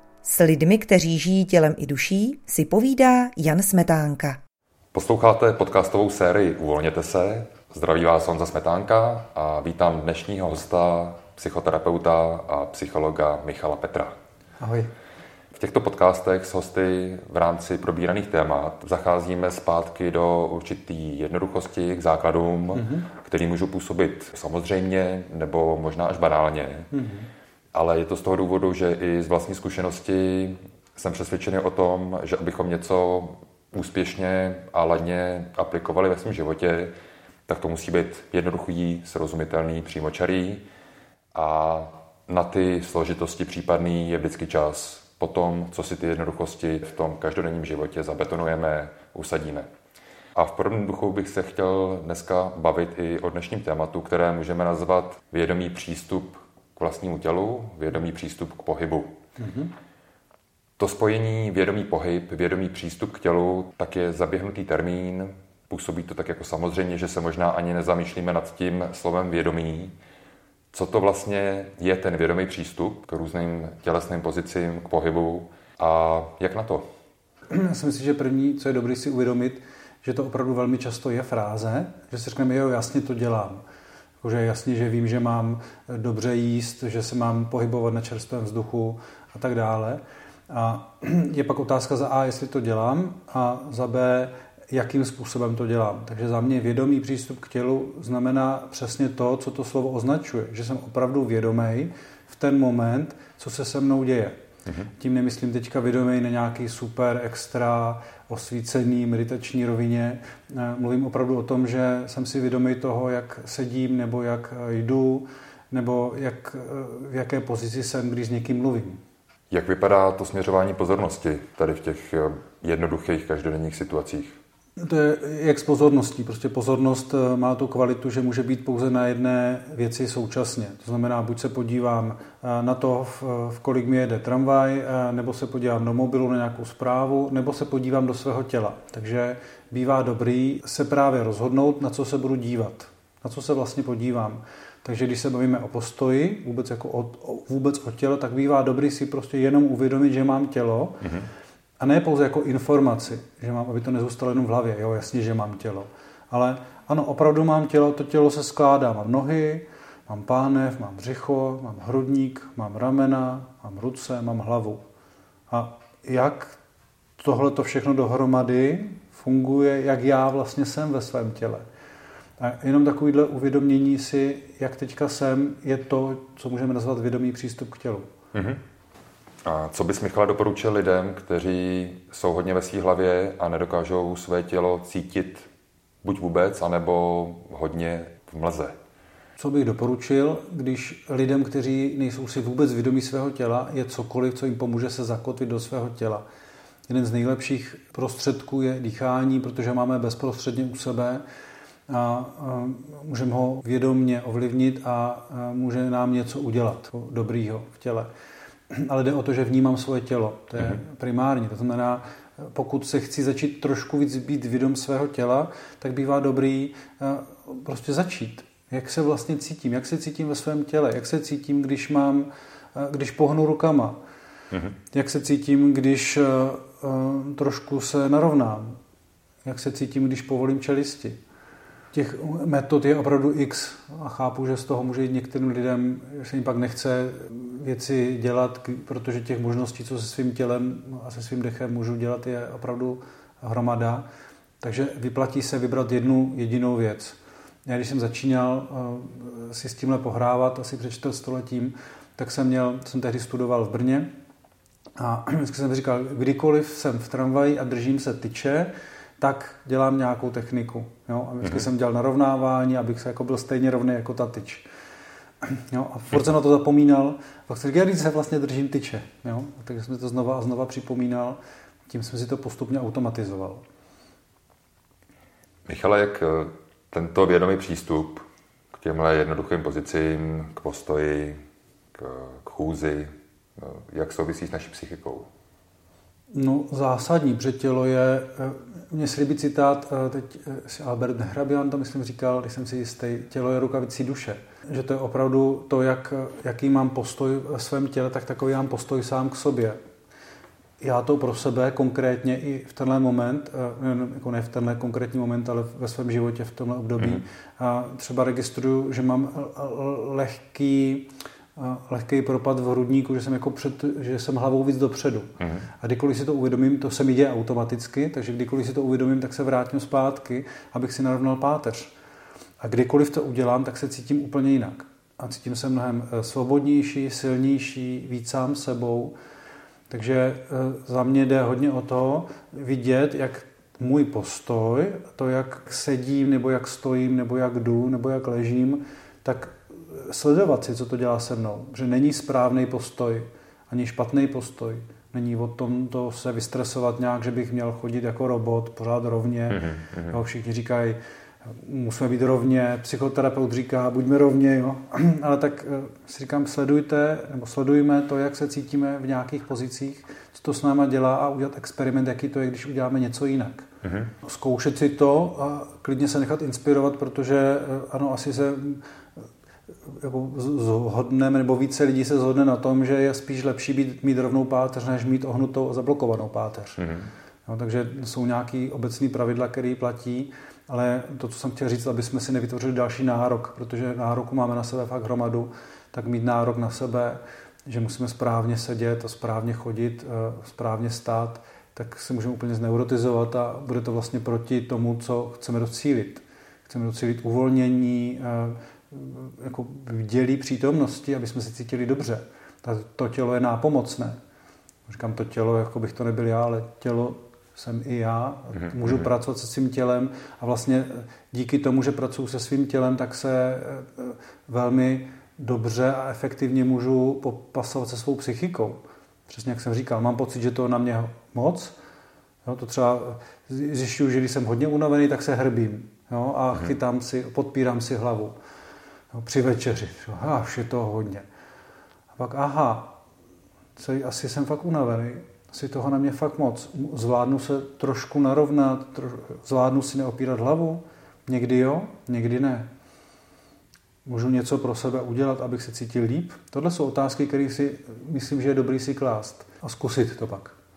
S lidmi, kteří žijí tělem i duší, si povídá Jan Smetánka. Posloucháte podcastovou sérii Uvolněte se. Zdraví vás Honza Smetánka a vítám dnešního hosta, psychoterapeuta a psychologa Michala Petra. Ahoj. V těchto podcastech s hosty v rámci probíraných témat zacházíme zpátky do určitý jednoduchosti k základům, mm-hmm. který můžou působit samozřejmě nebo možná až banálně. Mm-hmm. Ale je to z toho důvodu, že i z vlastní zkušenosti jsem přesvědčený o tom, že abychom něco úspěšně a ladně aplikovali ve svém životě, tak to musí být jednoduchý, srozumitelný, přímočarý a na ty složitosti případný je vždycky čas po tom, co si ty jednoduchosti v tom každodenním životě zabetonujeme, usadíme. A v podobném duchu bych se chtěl dneska bavit i o dnešním tématu, které můžeme nazvat vědomý přístup k vlastnímu tělu, vědomý přístup k pohybu. Mm-hmm. To spojení vědomý pohyb, vědomý přístup k tělu, tak je zaběhnutý termín, působí to tak jako samozřejmě, že se možná ani nezamýšlíme nad tím slovem vědomí, co to vlastně je ten vědomý přístup k různým tělesným pozicím, k pohybu a jak na to? Já si myslím, že první, co je dobré si uvědomit, že to opravdu velmi často je fráze, že si řekneme, jo, jasně to dělám. Že jasně, že vím, že mám dobře jíst, že se mám pohybovat na čerstvém vzduchu a tak dále. A je pak otázka za A, jestli to dělám, a za B, jakým způsobem to dělám. Takže za mě vědomý přístup k tělu znamená přesně to, co to slovo označuje, že jsem opravdu vědomý v ten moment, co se se mnou děje. Mm-hmm. Tím nemyslím teďka vědomý na nějaký super extra osvícený meditační rovině. Mluvím opravdu o tom, že jsem si vědomý toho, jak sedím, nebo jak jdu, nebo jak, v jaké pozici jsem, když s někým mluvím. Jak vypadá to směřování pozornosti tady v těch jednoduchých každodenních situacích? To je jak s pozorností. Prostě pozornost eh, má tu kvalitu, že může být pouze na jedné věci současně. To znamená, buď se podívám eh, na to, v, kolik mi jede tramvaj, eh, nebo se podívám do mobilu na nějakou zprávu, nebo se podívám do svého těla. Takže bývá dobrý se právě rozhodnout, na co se budu dívat, na co se vlastně podívám. Takže když se bavíme o postoji, vůbec, jako o, vůbec o těle, tak bývá dobrý si prostě jenom uvědomit, že mám tělo, mm-hmm a ne pouze jako informaci, že mám, aby to nezůstalo jenom v hlavě, jo, jasně, že mám tělo. Ale ano, opravdu mám tělo, to tělo se skládá. Mám nohy, mám pánev, mám břicho, mám hrudník, mám ramena, mám ruce, mám hlavu. A jak tohle to všechno dohromady funguje, jak já vlastně jsem ve svém těle. A jenom takovýhle uvědomění si, jak teďka jsem, je to, co můžeme nazvat vědomý přístup k tělu. Mm-hmm. A co bys Michala doporučil lidem, kteří jsou hodně ve své hlavě a nedokážou své tělo cítit buď vůbec, anebo hodně v mlze? Co bych doporučil, když lidem, kteří nejsou si vůbec vědomí svého těla, je cokoliv, co jim pomůže se zakotvit do svého těla. Jeden z nejlepších prostředků je dýchání, protože máme bezprostředně u sebe a, můžeme ho vědomně ovlivnit a může nám něco udělat dobrýho v těle ale jde o to, že vnímám svoje tělo. To je mm-hmm. primární. To znamená, pokud se chci začít trošku víc být vědom svého těla, tak bývá dobrý eh, prostě začít. Jak se vlastně cítím, jak se cítím ve svém těle, jak se cítím, když mám, eh, když pohnu rukama, mm-hmm. jak se cítím, když eh, trošku se narovnám, jak se cítím, když povolím čelisti. Těch metod je opravdu x a chápu, že z toho může jít některým lidem, že se jim pak nechce věci dělat, protože těch možností, co se svým tělem a se svým dechem můžu dělat, je opravdu hromada. Takže vyplatí se vybrat jednu jedinou věc. Já když jsem začínal eh, si s tímhle pohrávat asi před čtvrtstoletím, tak jsem měl, jsem tehdy studoval v Brně a vždycky jsem říkal, kdykoliv jsem v tramvaji a držím se tyče, tak dělám nějakou techniku. Jo? A vždycky mm-hmm. jsem dělal narovnávání, abych se jako byl stejně rovný jako ta tyč. Jo? A furt jsem na to zapomínal. Pak jsem říkal, se vlastně držím tyče. Jo? Takže jsem to znova a znova připomínal. Tím jsem si to postupně automatizoval. Michale, jak eh, tento vědomý přístup k těmhle jednoduchým pozicím, k postoji, k, k chůzi, eh, jak souvisí s naší psychikou? No zásadní, protože tělo je, eh, mě se líbí citát, teď Albert Hrabian to myslím říkal, když jsem si jistý, tělo je rukavicí duše. že to je opravdu to, jak, jaký mám postoj ve svém těle, tak takový mám postoj sám k sobě. Já to pro sebe konkrétně i v tenhle moment, eh, jako ne v tenhle konkrétní moment, ale ve svém životě v tomhle období, mm-hmm. a třeba registruju, že mám lehký, lehký propad v hrudníku, že jsem, jako před, že jsem hlavou víc dopředu. Mm-hmm. A kdykoliv si to uvědomím, to se mi děje automaticky, takže kdykoliv si to uvědomím, tak se vrátím zpátky, abych si narovnal páteř. A kdykoliv to udělám, tak se cítím úplně jinak. A cítím se mnohem eh, svobodnější, silnější, víc sám sebou. Takže eh, za mě jde hodně o to vidět, jak můj postoj, to, jak sedím, nebo jak stojím, nebo jak jdu, nebo jak ležím, tak sledovat si, co to dělá se mnou. Že není správný postoj, ani špatný postoj. Není o tom to se vystresovat nějak, že bych měl chodit jako robot, pořád rovně. Mm-hmm. Jo, všichni říkají, musíme být rovně, psychoterapeut říká, buďme rovně, jo. ale tak eh, si říkám, sledujte, nebo sledujme to, jak se cítíme v nějakých pozicích, co to s náma dělá a udělat experiment, jaký to je, když uděláme něco jinak. Mm-hmm. Zkoušet si to a klidně se nechat inspirovat, protože eh, ano, asi se jako zhodneme, nebo více lidí se zhodne na tom, že je spíš lepší být, mít rovnou páteř, než mít ohnutou a zablokovanou páteř. Mm-hmm. No, takže jsou nějaké obecné pravidla, které platí, ale to, co jsem chtěl říct, aby jsme si nevytvořili další nárok, protože nároku máme na sebe fakt hromadu, tak mít nárok na sebe, že musíme správně sedět a správně chodit, eh, správně stát, tak se můžeme úplně zneurotizovat a bude to vlastně proti tomu, co chceme docílit. Chceme docílit uvolnění, eh, jako dělí přítomnosti, aby jsme se cítili dobře. To tělo je nápomocné. Říkám to tělo, jako bych to nebyl já, ale tělo jsem i já. Mhm, můžu mm-hmm. pracovat se svým tělem a vlastně díky tomu, že pracuji se svým tělem, tak se eh, velmi dobře a efektivně můžu popasovat se svou psychikou. Přesně jak jsem říkal, mám pocit, že to na mě moc. Jo, to třeba zjišťuju, že když jsem hodně unavený, tak se hrbím jo, a mm-hmm. chytám si, podpírám si hlavu no, při večeři. Až je to hodně. A pak, aha, celý, asi jsem fakt unavený, asi toho na mě fakt moc. Zvládnu se trošku narovnat, tro, zvládnu si neopírat hlavu, někdy jo, někdy ne. Můžu něco pro sebe udělat, abych se cítil líp? Tohle jsou otázky, které si myslím, že je dobrý si klást a zkusit to pak.